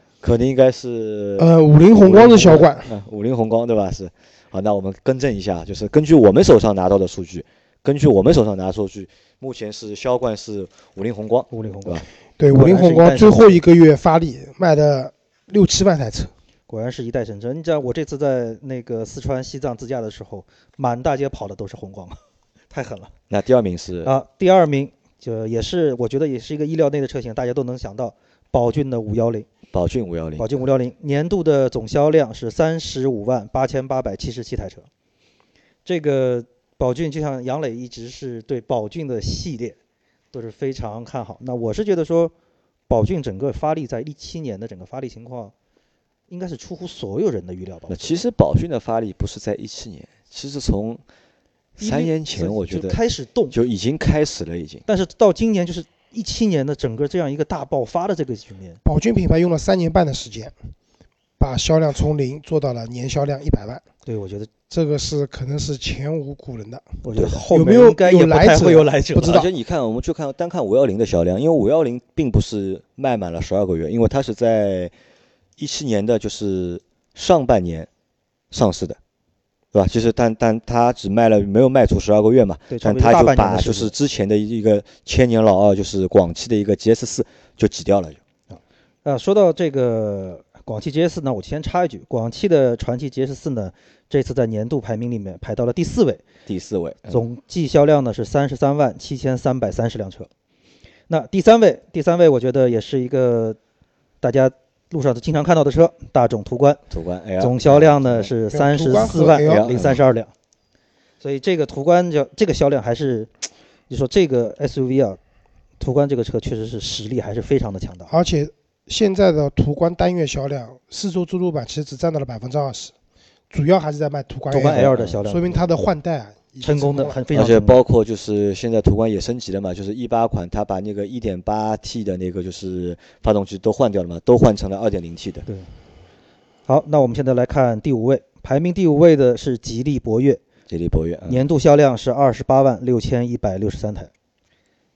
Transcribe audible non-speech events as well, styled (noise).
可能应该是呃，五菱宏光的销冠，嗯， (coughs) 五菱宏光对吧？是，好，那我们更正一下，就是根据我们手上拿到的数据，根据我们手上拿的数据，目前是销冠是五菱宏光，五菱宏对光吧？对，果五菱然是宏一光代最神后一个月发力卖了六七万台车，果然是一代神车。你知道我这次在那个四川、西藏自驾的时候，满大街跑的都是宏光， (laughs) 太狠了那第二名是啊！第二名就也是我觉得也是一个意料内的车型，大家都能想到，宝骏的五幺零，宝骏五幺零宝，骏五幺零年度的总销量是三十五万八千八百七十七台车。这个宝骏就像杨磊一直是对宝骏的系列都是非常看好。那我是觉得说，宝骏整个发力在一七年的整个发力情况，应该是出乎所有人的预料吧那？其实宝骏的发力不是在一七年，其实从三年前我觉就得开始动，就已经开始了，已经。但是到今年就是一七年的整个这样一个大爆发的这个局面，宝骏品牌用了三年半的时间，把销量从零做到了年销量一百万，对我觉得，这个是可能是前无古人的。我觉得对的后有没面有应该有也不来太者会有来者不了知道而且你看，我们就看单看五幺零的销量，因为五幺零并不是卖满了十二个月，因为它是在一七年的就是上半年上市的，对吧？其实但但它只卖了没有卖出十二个月嘛，对，但差不多大它就半年把的时就间是之前的一个千年老二就是广汽的一个 GS 四就挤掉了，就啊，说到这个广汽 GS 呢，我先插一句，广汽的传祺 GS 四呢，这次在年度排名里面排到了第四位，第四位。嗯总计销量呢是三十三万七千三百三十辆车。那第三位，第三位我觉得也是一个大家路上都经常看到的车，大众途观，途观哎 L 总销量呢是对三途十观四和万 L 零三十二辆，所以这个途观叫这个销量还是，你说这个 SUV 啊，途观这个车确实是实力还是非常的强大。而且现在的途观单月销量，四周自主版其实只占到了百分之二十，主要还是在卖途观途观 L， L 的销哎量，说明它的换代啊已经成功功的了很非而常且成功。包括就是现在途观也升级了嘛，就是一八款，它把那个一点八 T 的那个就是发动机都换掉了嘛，都换成了二点零 T 的。好，那我们现在来看第五位，排名第五位的是吉利博越，吉利博越，嗯年度销量是二十八万六千一百六十三台。